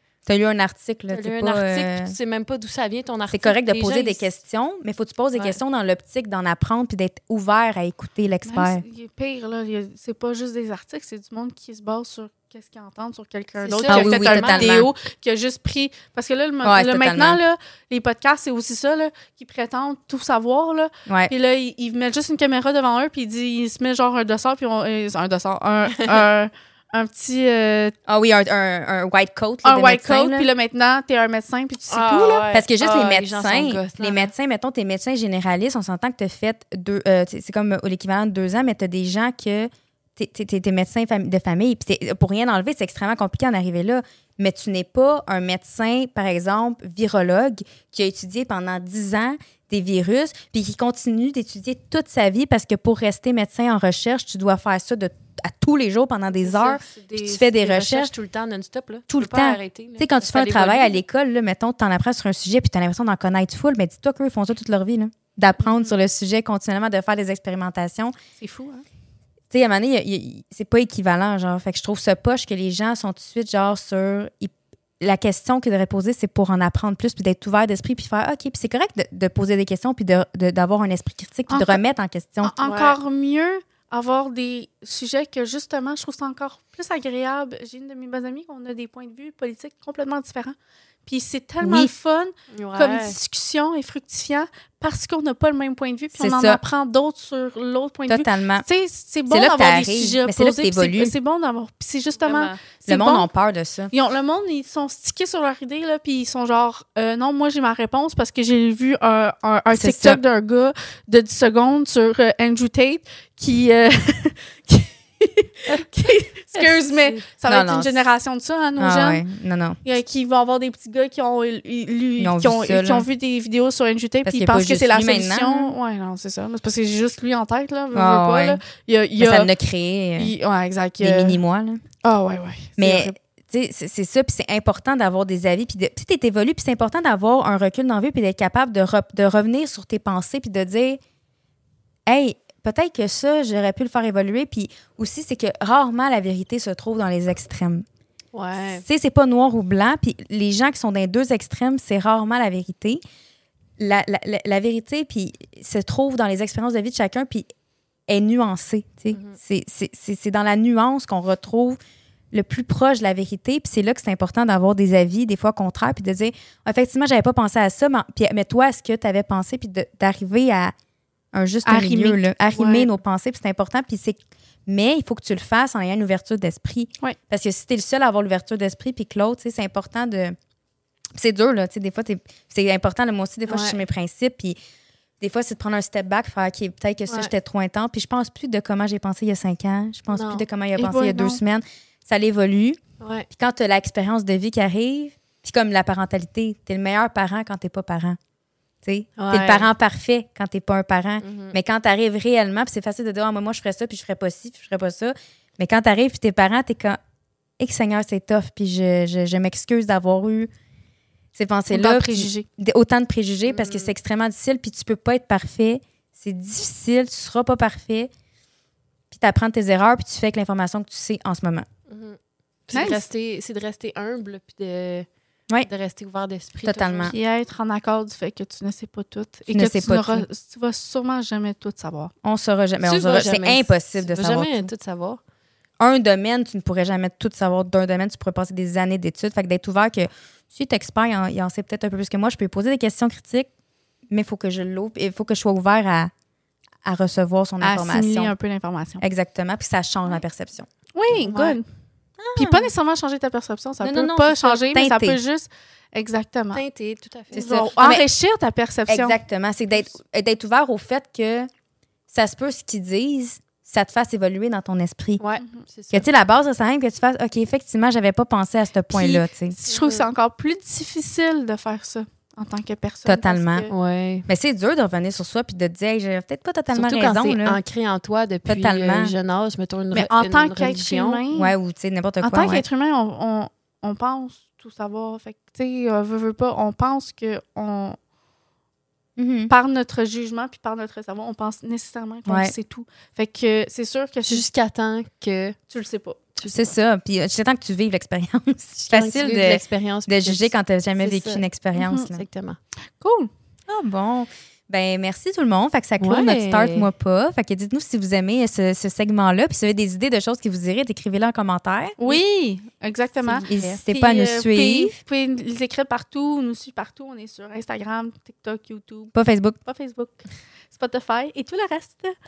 T'as lu un article. là, t'as t'es lu un pas, article euh, puis tu sais même pas d'où ça vient, ton C'est article. correct de Les poser gens, des ils- questions, mais faut que tu poses des Ouais. questions dans l'optique d'en apprendre puis d'être ouvert à écouter l'expert. Même si- Pire, là, il y a- c'est pas juste des articles, c'est du monde qui se base sur qu'est-ce qu'ils entendent sur quelqu'un C'est d'autre, qui ça. a Ah oui, fait oui, un totalement. vidéo, qui a juste pris... Parce que là, le, Ouais, le- totalement. maintenant, là, les podcasts, c'est aussi ça, là, qui prétendent tout savoir, là, Ouais. Puis là, ils, ils mettent juste une caméra devant eux, puis ils, disent- ils se mettent genre un dossard, puis on, euh, un dossard, un, un, un petit euh, Ah oui, un, un- un white coat. là, un de white médecin, coat, là. puis là maintenant, t'es un médecin, puis tu sais Ah, tout, là. ouais. Parce que juste Ah, les gens sont médecins, les, gosses, non, non. médecins, mettons, tes médecins généralistes, on s'entend que tu fait deux. euh, c'est c'est comme l'équivalent de deux ans, mais tu as des gens que. T'es es, médecin fami- de famille. Puis c'est- pour rien enlever, c'est extrêmement compliqué d'en arriver là. Mais tu n'es pas un médecin, par exemple, virologue, qui a étudié pendant dix ans des virus, puis qui continue d'étudier toute sa vie parce que pour rester médecin en recherche, tu dois faire ça de, à tous les jours pendant C'est des ça, heures. c'est puis tu des- fais des c'est recherches tout le temps non-stop. là. Tu Tout peux le pas temps. arrêter, là. Tu sais, quand tu Ça fais un fait travail à évoluer. l'école, là, mettons, tu en apprends sur un sujet puis tu as l'impression d'en connaître full, mais dis-toi qu'eux, ils font ça toute leur vie, là. D'apprendre Mm-hmm. sur le sujet continuellement, de faire des expérimentations. C'est fou, hein? Tu sais, à un moment donné, il y a- il y a- c'est pas équivalent, genre. Fait que je trouve ça poche que les gens sont tout de suite, genre, sur. ils- la question qu'ils devraient poser, c'est pour en apprendre plus, puis d'être ouvert d'esprit, puis faire OK, puis c'est correct de, de poser des questions, puis de- de- d'avoir un esprit critique, puis de Encore- remettre en question. En- Encore mieux avoir des sujets que justement, je trouve ça encore plus agréable. J'ai une de mes bonnes amies qu'on a des points de vue politiques complètement différents. Puis c'est tellement Oui. le fun Ouais. comme discussion et fructifiant parce qu'on n'a pas le même point de vue, puis C'est on en ça. apprend d'autres sur l'autre point de vue. Totalement. Tu sais, c'est bon là d'avoir que des t'arrives, sujets mais c'est là que posés. puis t'évolues. C'est c'est bon d'avoir. Puis c'est justement. Vraiment. c'est Le monde bon. a peur de ça. Ils ont- le monde, ils sont stickés sur leur idée, là, puis ils sont genre, euh, non, moi, j'ai ma réponse parce que j'ai vu un, un- un C'est ça. TikTok d'un gars de 10 secondes sur euh, Andrew Tate qui. euh, qui- qui- excuse, mais ça va Non, être non, une génération de ça, hein, nos Ah jeunes. ouais. Non, non. Il y a- Qui vont avoir des petits gars qui ont, euh, lu- lu- Ils ont qui, ont, vu ça, qui ont là. vu des vidéos sur Andrew Tate, Parce puis qu'il ils y a pas pensent que juste c'est la lui maintenant, solution. Ouais, non, c'est ça. Mais C'est parce que j'ai juste lui en tête, là. veux, veux Ah, pas, ouais. là. Il y a. il y Mais a- ça en a créé euh, il- ouais, exact. il y a- des mini-mois, là. Ah, ouais, ouais. C'est Mais horrible. tu sais, c'est c'est ça, puis c'est important d'avoir des avis, puis de- puis tu évolues, puis c'est important d'avoir un recul dans la vie, puis d'être capable de, re- de revenir sur tes pensées, puis de dire, hey, peut-être que ça, j'aurais pu le faire évoluer, puis aussi, c'est que rarement la vérité se trouve dans les extrêmes. Ouais. Tu sais, c'est pas noir ou blanc, puis les gens qui sont dans les deux extrêmes, c'est rarement la vérité. La, la- la- la vérité, puis se trouve dans les expériences de vie de chacun, puis est nuancée. tu Mm-hmm. sais. C'est- c'est- C'est c'est dans la nuance qu'on retrouve le plus proche de la vérité, puis c'est là que c'est important d'avoir des avis, des fois contraires, puis de dire, effectivement, j'avais pas pensé à ça, mais, puis- mais toi, est-ce que tu avais pensé, puis de- d'arriver à un juste Arrimer. milieu, là, arrimer Ouais. nos pensées, puis c'est important, puis c'est mais il faut que tu le fasses en ayant une ouverture d'esprit. Ouais. Parce que si tu es le seul à avoir l'ouverture d'esprit, puis que l'autre, tu sais, c'est important de. Puis C'est dur, là. tu sais, Des fois, t'es- c'est important. là, moi aussi, des fois, je Ouais. suis sur mes principes. Puis des fois, c'est de prendre un step back, faire OK, peut-être que ça, Ouais. j'étais trop intense. Puis je pense plus de comment j'ai pensé il y a cinq ans. Je pense Non. plus de comment il a Eh pensé ben, il y a deux non. semaines. Ça l'évolue. Ouais. Puis quand tu as l'expérience de vie qui arrive, puis comme la parentalité, tu es le meilleur parent quand tu pas parent. Tu sais, T'es Ouais. le parent parfait quand t'es pas un parent. Mhm. Mais quand tu arrives réellement, puis c'est facile de dire Ah, moi, moi, je ferais ça, puis je ferais pas ci, puis je ferais pas ça. Mais quand tu arrives, puis tes parents, t'es comme Eh, que Seigneur, c'est tough, puis je, je, je m'excuse d'avoir eu ces Autant de pensées-là. puis préjugés. d- Autant de préjugés, parce que Mhm. c'est extrêmement difficile, puis tu peux pas être parfait. C'est difficile, tu seras pas parfait. Puis tu apprends tes erreurs, puis tu fais avec l'information que tu sais en ce moment. Mhm. C'est de Nice. rester- c'est de rester humble puis de, Ouais. de rester ouvert d'esprit. Totalement. Puis être en accord du fait que tu ne sais pas tout et Ah. ne que sais tu, pas n'auras- tu vas sûrement jamais tout savoir. On saura jamais. Tu on vas saura- c'est jamais- impossible de Tu vas savoir. jamais tout. tout savoir. un domaine, tu ne pourrais jamais tout savoir d'un domaine, tu pourrais passer des années d'études. Fait que d'être ouvert que si tu expert, il en, il en sait peut-être un peu plus que moi, je peux lui poser des questions critiques, mais il faut que je l'ouvre, il faut que je sois ouvert à, à recevoir son Assimiler information. un peu l'information. Exactement, puis ça change ma perception. Oui, Ouais. good. Puis pas nécessairement changer ta perception, ça Non, peut non, non, pas c'est ça. changer, mais ça Teinter. peut juste exactement. Teinté, tout à fait. C'est ça. Genre, Ah, mais- enrichir ta perception. Exactement, c'est d'être d'être ouvert au fait que ça se peut ce qu'ils disent, ça te fasse évoluer dans ton esprit. Ouais, Mhm. c'est Que ça. tu sais, la base, ça sert à rien que tu fasses OK, effectivement, j'avais pas pensé à ce point-là, tu sais. Je trouve que Mhm. c'est encore plus difficile de faire ça en tant que personne. parce Totalement. que- Ouais. Mais c'est dur de revenir sur soi puis de te dire, Hey, j'avais peut-être pas totalement Surtout quand raison. c'est Là. ancré en toi depuis Totalement. le jeune âge, mettons une, Mais re- en une tant qu'être religion. humain, Ouais, ou tu sais, n'importe quoi. en tant ouais. qu'être humain, on, on, on pense tout savoir. Fait que, tu sais, euh, veut, veut pas, on pense que on, Mhm. par notre jugement puis par notre savoir, on pense nécessairement qu'on Ouais. sait tout. Fait que c'est sûr que si Jusqu'à temps que tu le sais pas. tu C'est ça. Puis euh, c'est temps que tu vives l'expérience. C'est Jusqu'à temps que tu facile vives de, l'expérience de puis que juger tu- quand t'as jamais C'est vécu ça. une expérience. Mhm. là. Exactement. Cool. Ah bon. Ben merci tout le monde. Fait que ça clôt Ouais. notre start moi pas. Fait que dites-nous si vous aimez euh, ce, ce segment-là. Puis si vous avez des idées de choses que vous direz, écrivez-les en commentaire. Oui, exactement. N'hésitez Puis, pas à nous euh, suivre. Vous pouvez, vous pouvez les écrire partout, nous suivre partout. On est sur Instagram, TikTok, YouTube, Pas Facebook. pas Facebook, Spotify et tout le reste.